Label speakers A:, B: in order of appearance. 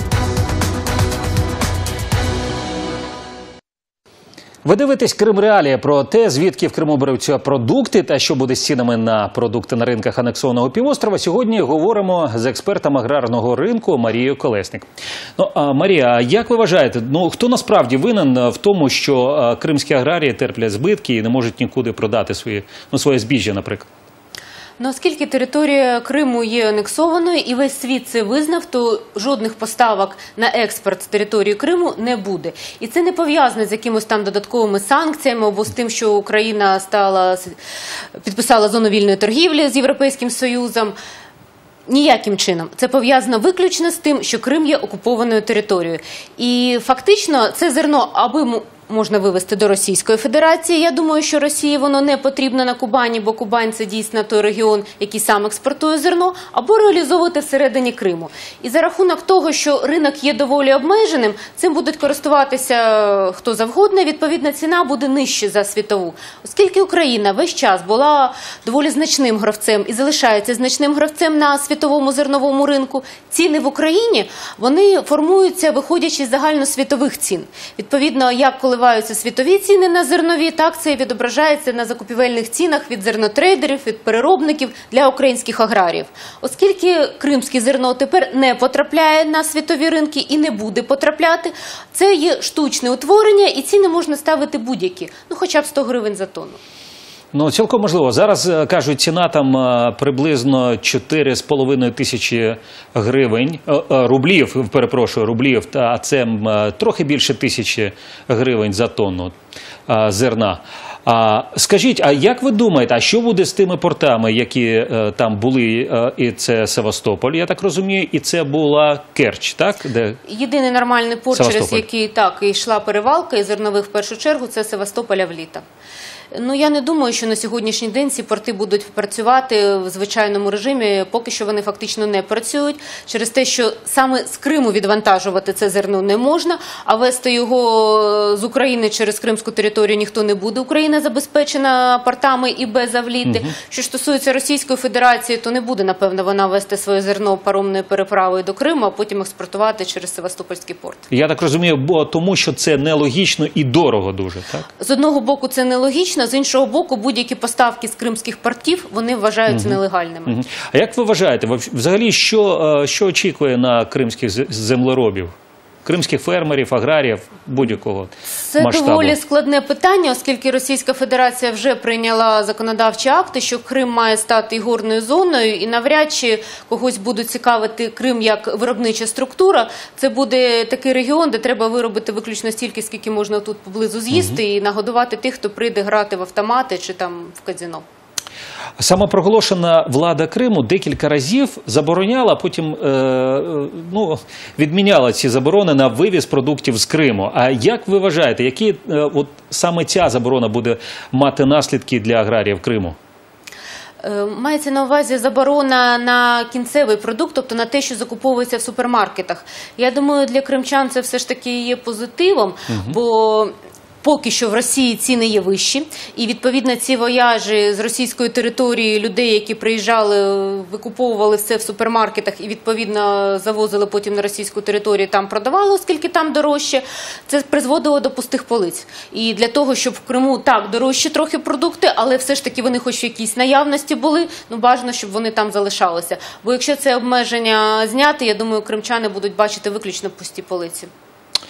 A: Ви дивитесь Крим Реалія про те, звідки в Криму беруться продукти та що буде з цінами на продукти на ринках анексованого півострова. Сьогодні говоримо з експертом аграрного ринку Марією Колесник. Ну а Марія, як ви вважаєте, ну хто насправді винен в тому, що кримські аграрії терплять збитки і не можуть нікуди продати свої ну своє збіжжя, наприклад?
B: Ну, оскільки територія Криму є анексованою і весь світ це визнав, то жодних поставок на експорт з території Криму не буде. І це не пов'язано з якимось там додатковими санкціями або з тим, що Україна стала підписала зону вільної торгівлі з Європейським Союзом. Ніяким чином це пов'язано виключно з тим, що Крим є окупованою територією, і фактично це зерно аби можна вивезти до Російської Федерації. Я думаю, що Росії воно не потрібно на Кубані, бо Кубань це дійсно той регіон, який сам експортує зерно, або реалізовувати всередині Криму. І за рахунок того, що ринок є доволі обмеженим, цим будуть користуватися е, хто завгодно. Відповідна ціна буде нижче за світову, оскільки Україна весь час була доволі значним гравцем і залишається значним гравцем на світовому зерновому ринку. Ціни в Україні вони формуються виходячи з загальносвітових цін. Відповідно, як коливаються світові ціни на зернові, так це і відображається на закупівельних цінах від зернотрейдерів, від переробників для українських аграріїв. Оскільки кримське зерно тепер не потрапляє на світові ринки і не буде потрапляти, це є штучне утворення, і ціни можна ставити будь-які, ну хоча б 100 гривень за тонну.
A: Ну, цілком можливо. Зараз е, кажуть, ціна там е, приблизно 4,5 тисячі гривень, е, рублів, перепрошую, рублів, а це трохи більше тисячі гривень за тонну зерна. А скажіть, а як ви думаєте, а що буде з тими портами, які е, там були? е, і це Севастополь, я так розумію, і це була Керч, так? Де
B: Єдиний нормальний порт, через який так і йшла перевалка із зернових в першу чергу, це Севастополя в літа. Ну я не думаю, що на сьогоднішній день ці порти будуть працювати в звичайному режимі. Поки що вони фактично не працюють через те, що саме з Криму відвантажувати це зерно не можна, а вести його з України через кримську територію ніхто не буде. Україна забезпечена портами і без авліти.
A: Мгм.
B: Що ж стосується Російської Федерації, то не буде напевно вона вести своє зерно паромною переправою до Криму, а потім експортувати через Севастопольський порт.
A: я так розумію, бо тому що це нелогічно і дорого дуже, так?
B: З одного боку, це нелогічно. Логічно. З іншого боку, будь-які поставки з кримських портів вони вважаються
A: угу.
B: нелегальними.
A: Угу. А як ви вважаєте, взагалі, що, е, що очікує на кримських землеробів? Кримських фермерів, аграріїв, будь-якого
B: Це
A: масштабу?
B: доволі складне питання, оскільки Російська Федерація вже прийняла законодавчі акти, що Крим має стати ігорною зоною, і навряд чи когось буде цікавити Крим як виробнича структура. Це буде такий регіон, де треба виробити виключно стільки, скільки можна тут поблизу з'їсти, і нагодувати тих, хто прийде грати в автомати чи там в казино.
A: Самопроголошена влада Криму декілька разів забороняла, потім е, е, ну, відміняла ці заборони на вивіз продуктів з Криму. А як ви вважаєте, які е, от саме ця заборона буде мати наслідки для аграріїв Криму?
B: Е, Мається на увазі заборона на кінцевий продукт, тобто на те, що закуповується в супермаркетах. Я думаю, для кримчан це все ж таки є позитивом, бо поки що в Росії ціни є вищі, і відповідно ці вояжі з російської території людей, які приїжджали, викуповували все в супермаркетах і відповідно завозили потім на російську територію, там продавали, оскільки там дорожче. Це призводило до пустих полиць. І для того, щоб в Криму так дорожчі трохи продукти, але все ж таки вони хоч в якійсь наявності були. Ну бажано, щоб вони там залишалися. Бо якщо це обмеження зняти, я думаю, кримчани будуть бачити виключно пусті полиці.